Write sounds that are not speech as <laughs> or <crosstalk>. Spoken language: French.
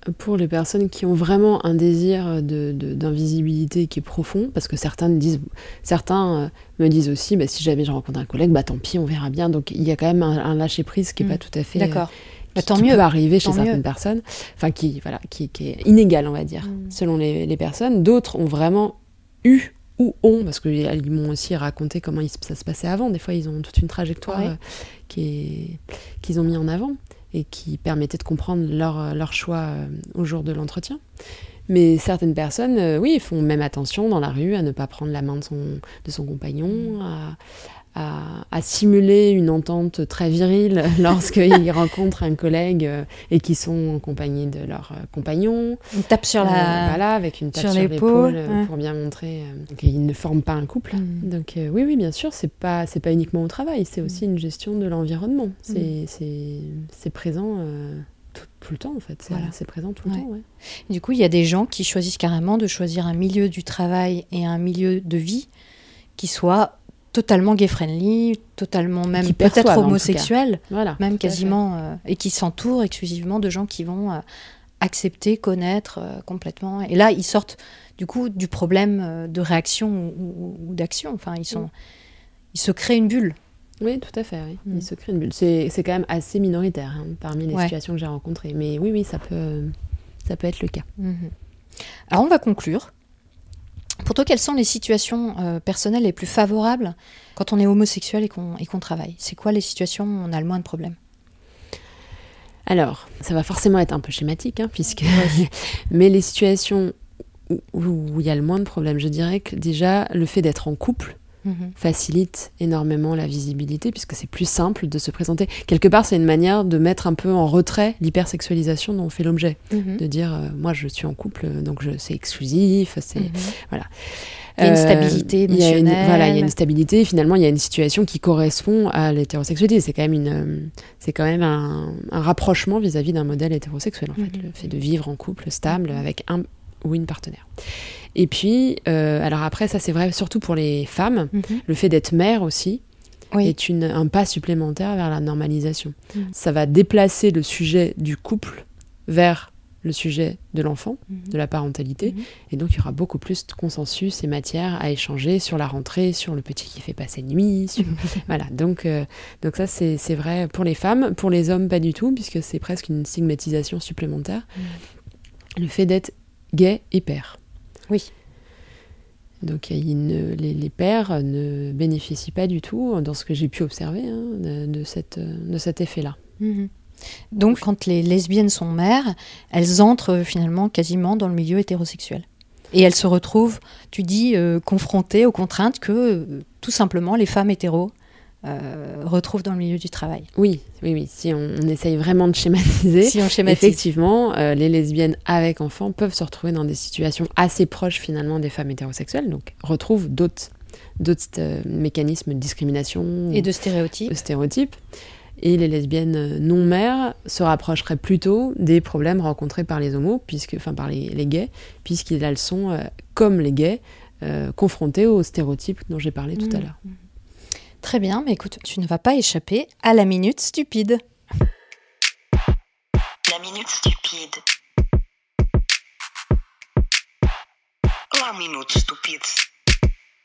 Pour les personnes qui ont vraiment un désir d'invisibilité de, qui est profond, parce que certains, disent, certains euh, me disent aussi, bah, si jamais je rencontre un collègue, bah, tant pis, on verra bien. Donc il y a quand même un, lâcher-prise qui n'est pas mm. tout à fait... D'accord. Bah, tant mieux. peut arriver chez certaines personnes, enfin qui voilà, qui, est inégal, on va dire, mm. selon les, les personnes. D'autres ont vraiment eu ou ont, parce qu'ils m'ont aussi raconté comment ça se passait avant. Des fois, ils ont toute une trajectoire euh, qu'ils ont mis en avant et qui permettait de comprendre leur, leur choix euh, au jour de l'entretien. Mais certaines personnes, euh, oui, font même attention dans la rue à ne pas prendre la main de son, de son compagnon, à, à, simuler une entente très virile <laughs> lorsqu'ils <laughs> rencontrent un collègue euh, et qui sont en compagnie de leur euh, compagnon. Une tape sur la. Euh, voilà, avec une tape sur, l'épaule pour bien montrer qu'ils ne forment pas un couple. Mm. Donc oui, oui, bien sûr, c'est pas c'est pas uniquement au travail, c'est aussi mm. une gestion de l'environnement. C'est mm. c'est présent. Tout, le temps en fait, c'est présent tout le temps. Ouais. Du coup, il y a des gens qui choisissent carrément de choisir un milieu du travail et un milieu de vie qui soit totalement gay-friendly, totalement même peut-être homosexuel, voilà, même quasiment, euh, et qui s'entoure exclusivement de gens qui vont euh, accepter, connaître euh, complètement. Et là, ils sortent du coup du problème de réaction ou, d'action. Enfin, ils, sont, mm. ils se créent une bulle. Oui, tout à fait. Oui. Ils mm. se créent une bulle. C'est quand même assez minoritaire hein, parmi les situations que j'ai rencontrées. Mais oui, oui, ça peut, ça peut être le cas. Mm-hmm. Alors, on va conclure. Pour toi, quelles sont les situations euh, personnelles les plus favorables quand on est homosexuel et qu'on travaille? C'est quoi les situations où on a le moins de problèmes? Alors, ça va forcément être un peu schématique, hein, puisque... <laughs> mais les situations où il y a le moins de problèmes, je dirais que déjà, le fait d'être en couple mhm. facilite énormément la visibilité puisque c'est plus simple de se présenter. Quelque part, c'est une manière de mettre un peu en retrait l'hypersexualisation dont on fait l'objet. Mhm. De dire, euh, moi je suis en couple, donc c'est exclusif, c'est. Mhm. Voilà. Il y a une stabilité émotionnelle. Il voilà, il y a une stabilité. Finalement, il y a une situation qui correspond à l'hétérosexualité. C'est quand même, une, c'est quand même un, rapprochement vis-à-vis d'un modèle hétérosexuel, en fait. Le fait de vivre en couple stable avec un ou une partenaire. Et puis, euh, alors après, ça c'est vrai surtout pour les femmes, mhm. le fait d'être mère aussi est une, un pas supplémentaire vers la normalisation. Mhm. Ça va déplacer le sujet du couple vers le sujet de l'enfant, mhm. de la parentalité, et donc il y aura beaucoup plus de consensus et matière à échanger sur la rentrée, sur le petit qui fait passer nuit, <laughs> voilà. Donc, euh, donc ça c'est vrai pour les femmes, pour les hommes pas du tout, puisque c'est presque une stigmatisation supplémentaire. Le fait d'être gay et père. Oui. Donc les, pères ne bénéficient pas du tout, dans ce que j'ai pu observer, hein, de, cette, de cet effet-là. Mhm. Donc quand les lesbiennes sont mères, elles entrent finalement quasiment dans le milieu hétérosexuel. Et elles se retrouvent, tu dis, euh, confrontées aux contraintes que euh, tout simplement les femmes hétéros euh, retrouve dans le milieu du travail. Oui, oui, oui. Si on, essaye vraiment de schématiser, si on effectivement, euh, les lesbiennes avec enfants peuvent se retrouver dans des situations assez proches finalement des femmes hétérosexuelles, donc retrouvent d'autres d'autres euh, mécanismes de discrimination et de stéréotypes. De stéréotypes. Et les lesbiennes non mères se rapprocheraient plutôt des problèmes rencontrés par les homos, puisque, enfin par les, les gays, puisqu'elles sont, comme les gays, confrontées aux stéréotypes dont j'ai parlé tout à mmh. l'heure. Très bien, mais écoute, tu ne vas pas échapper à la minute stupide. La minute stupide. La minute stupide.